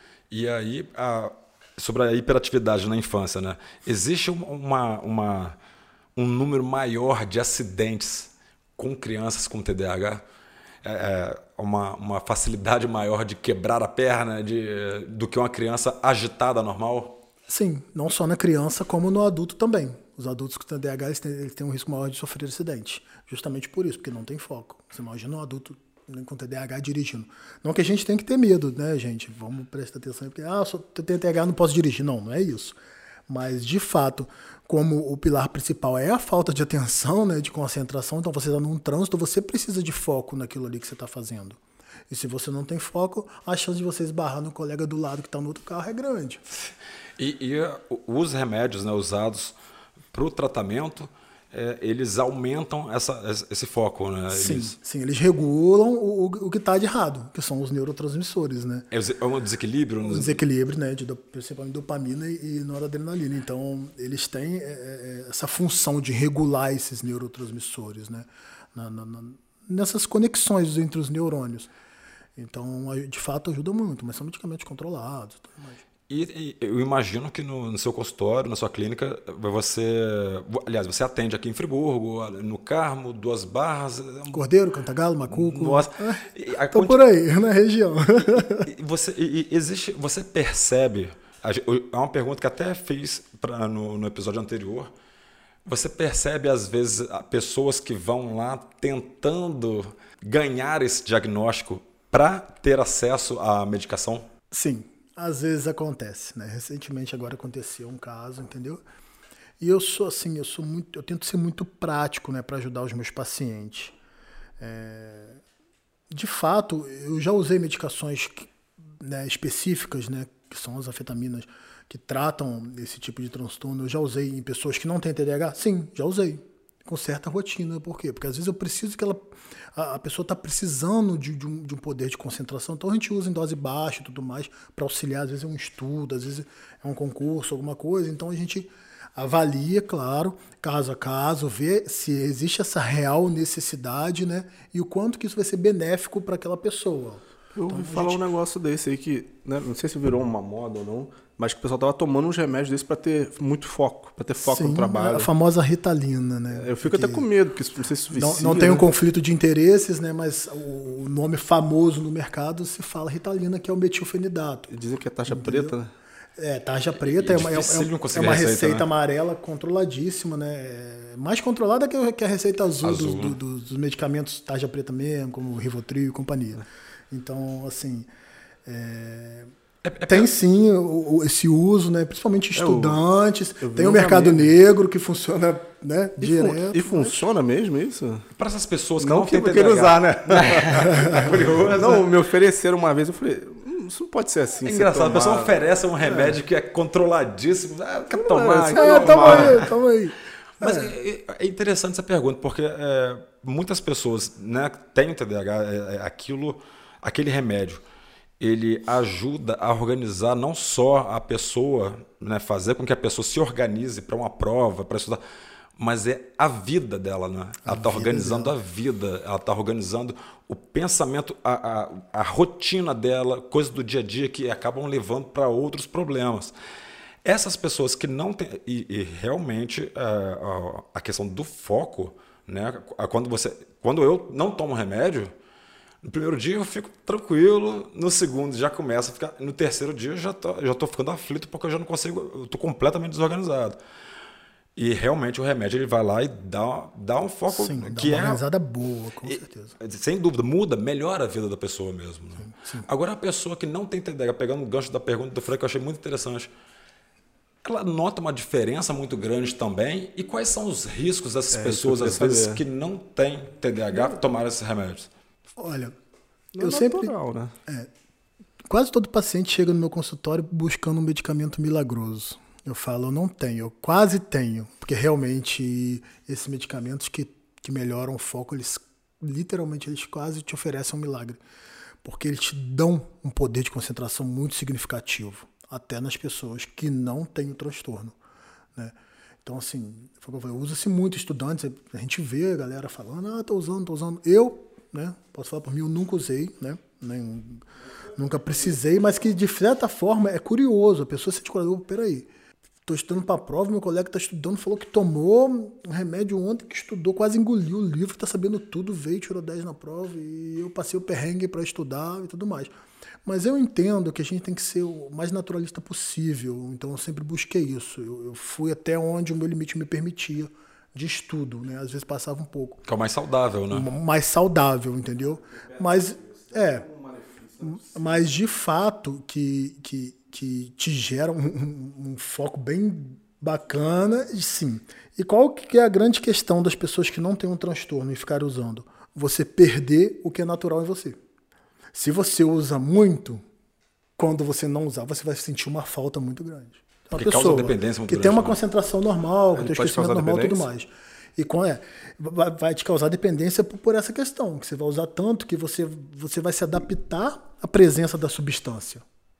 E aí, a, sobre a hiperatividade na infância, né? existe uma, uma, um número maior de acidentes com crianças com TDAH? É, é, uma, uma facilidade maior de quebrar a perna de, do que uma criança agitada normal? Sim, não só na criança, como no adulto também. Os adultos com TDAH eles têm, eles têm um risco maior de sofrer acidente. Justamente por isso, porque não tem foco. Você imagina um adulto com TDAH dirigindo. Não que a gente tenha que ter medo, né, gente? Vamos prestar atenção, porque, ah, só tenho TDAH, não posso dirigir. Não, não é isso. Mas, de fato, como o pilar principal é a falta de atenção, né, de concentração, então você está num trânsito, você precisa de foco naquilo ali que você está fazendo. E se você não tem foco, a chance de você esbarrar no colega do lado que está no outro carro é grande. E, e os remédios né, usados para o tratamento, é, eles aumentam essa, esse foco, né? Sim, eles... sim, eles regulam o, o que está de errado, que são os neurotransmissores, né? É, é um desequilíbrio? Um desequilíbrio, né? De principalmente dopamina e noradrenalina. Então, eles têm é, é, essa função de regular esses neurotransmissores, né? Na, na, na, nessas conexões entre os neurônios. Então, de fato, ajuda muito, mas são medicamentos controlados. Tudo mais. E, e, eu imagino que no, no, seu consultório, na sua clínica, você. Aliás, você atende aqui em Friburgo, no Carmo, Duas Barras. É Cordeiro, Cantagalo, Macuco. Nossa. Estou por aí, na região. E, você, e, existe, você percebe. É uma pergunta que até fiz pra, no, no episódio anterior. Você percebe, às vezes, pessoas que vão lá tentando ganhar esse diagnóstico para ter acesso à medicação? Sim, às vezes acontece, né? Recentemente agora aconteceu um caso, entendeu? E eu sou assim, eu sou muito, eu tento ser muito prático, né, para ajudar os meus pacientes. É... De fato, eu já usei medicações né, específicas, né, que são as afetaminas que tratam esse tipo de transtorno. Eu já usei em pessoas que não têm TDAH? Sim, já usei com certa rotina. Por quê? Porque às vezes eu preciso que ela. A, a pessoa está precisando de, de, um, de, um, poder de concentração, então a gente usa em dose baixa e tudo mais para auxiliar. Às vezes é um estudo, às vezes é um concurso, alguma coisa. Então a gente avalia, claro, caso a caso, vê se existe essa real necessidade, né? E o quanto que isso vai ser benéfico para aquela pessoa. Eu ouvi então, falar gente... um negócio desse aí que, né, não sei se virou uma moda ou não, mas que o pessoal tava tomando uns remédios desses para ter muito foco, para ter foco Sim, no trabalho. A famosa ritalina, né? Eu fico porque até com medo, porque não sei se vicia, Não, não tem né? um conflito de interesses, né? Mas o nome famoso no mercado se fala ritalina, que é o metilfenidato. Dizem que é taxa Entendeu? preta, né? É, tarja preta é, é, uma, é, é uma receita, receita né? amarela controladíssima, né? É mais controlada que, que a receita azul, azul dos, né? do, dos, medicamentos tarja preta mesmo, como Rivotril e companhia. Então, assim, é, tem sim o, o, esse uso, né? Principalmente estudantes. É, tem o mercado negro que funciona, né? E direto. e funciona mesmo isso? Para essas pessoas que não, não, que têm eu queira TDAH. usar, né? é. Não, me ofereceram uma vez, eu falei, "Hum, isso não pode ser assim. É engraçado, a tomar." pessoa oferece um remédio que é controladíssimo. Ah, quer é, tomar? é, quer É, tomar. tamo aí, tamo aí. Mas é. é interessante essa pergunta, porque é, muitas pessoas né, têm o TDAH, é, é aquilo, aquele remédio, ele ajuda a organizar não só a pessoa, né, fazer com que a pessoa se organize para uma prova, para estudar, mas é a vida dela, né? Ela está organizando a vida, ela está organizando o pensamento, a, a, a rotina dela, coisas do dia a dia que acabam levando para outros problemas. Essas pessoas que não têm. E, e realmente é, a, a questão do foco, né? Quando você. Quando eu não tomo remédio, no primeiro dia eu fico tranquilo, no segundo já começa a ficar. No terceiro dia eu já tô, já tô ficando aflito porque eu já não consigo. Eu tô completamente desorganizado. E realmente o remédio ele vai lá e dá, dá um foco Sim, dá que uma é organizada boa, com e- certeza. Sem dúvida, muda, melhora a vida da pessoa mesmo. né? Agora, a pessoa que não tem TDAH, pegando o gancho da pergunta do Frank, que eu achei muito interessante, ela nota uma diferença muito grande também. E quais são os riscos dessas É, pessoas, às vezes, saber. que não têm TDAH, tomar esses remédios? Olha, Não eu é sempre. natural, né? Quase todo paciente chega no meu consultório buscando um medicamento milagroso. Eu falo, eu não tenho, eu quase tenho, porque realmente esses medicamentos que, que melhoram o foco, eles literalmente eles quase te oferecem um milagre, porque eles te dão um poder de concentração muito significativo, até nas pessoas que não têm o transtorno, né? Então, assim, usa-se muito estudantes, a gente vê a galera falando, ah, tô usando, tô usando. Eu, né, posso falar por mim, eu nunca usei, né, nem, nunca precisei, mas que de certa forma é curioso, a pessoa se curiosa, peraí, tô estudando para prova, meu colega está estudando, falou que tomou um remédio ontem, que estudou, quase engoliu o livro, tá sabendo tudo, veio, tirou 10 na prova, e eu passei o perrengue para estudar e tudo mais. Mas eu entendo que a gente tem que ser o mais naturalista possível, então eu sempre busquei isso. Eu, eu fui até onde o meu limite me permitia de estudo, né? Às vezes passava um pouco. Que é o mais saudável, né? Mais saudável, entendeu? Mas, é. Mas de fato que, que, que te gera um, um- um foco bem bacana, e sim. E qual que é a grande questão das pessoas que não têm um transtorno e ficarem usando? Você perder o que é natural em você. Se você usa muito, quando você não usar, você vai sentir uma falta muito grande. Uma Porque causa dependência que tem uma né? concentração normal, que tem pode esquecimento normal e tudo mais. E com é, vai, vai te causar dependência por, por essa questão, que você vai usar tanto que você, você vai se adaptar à presença da substância.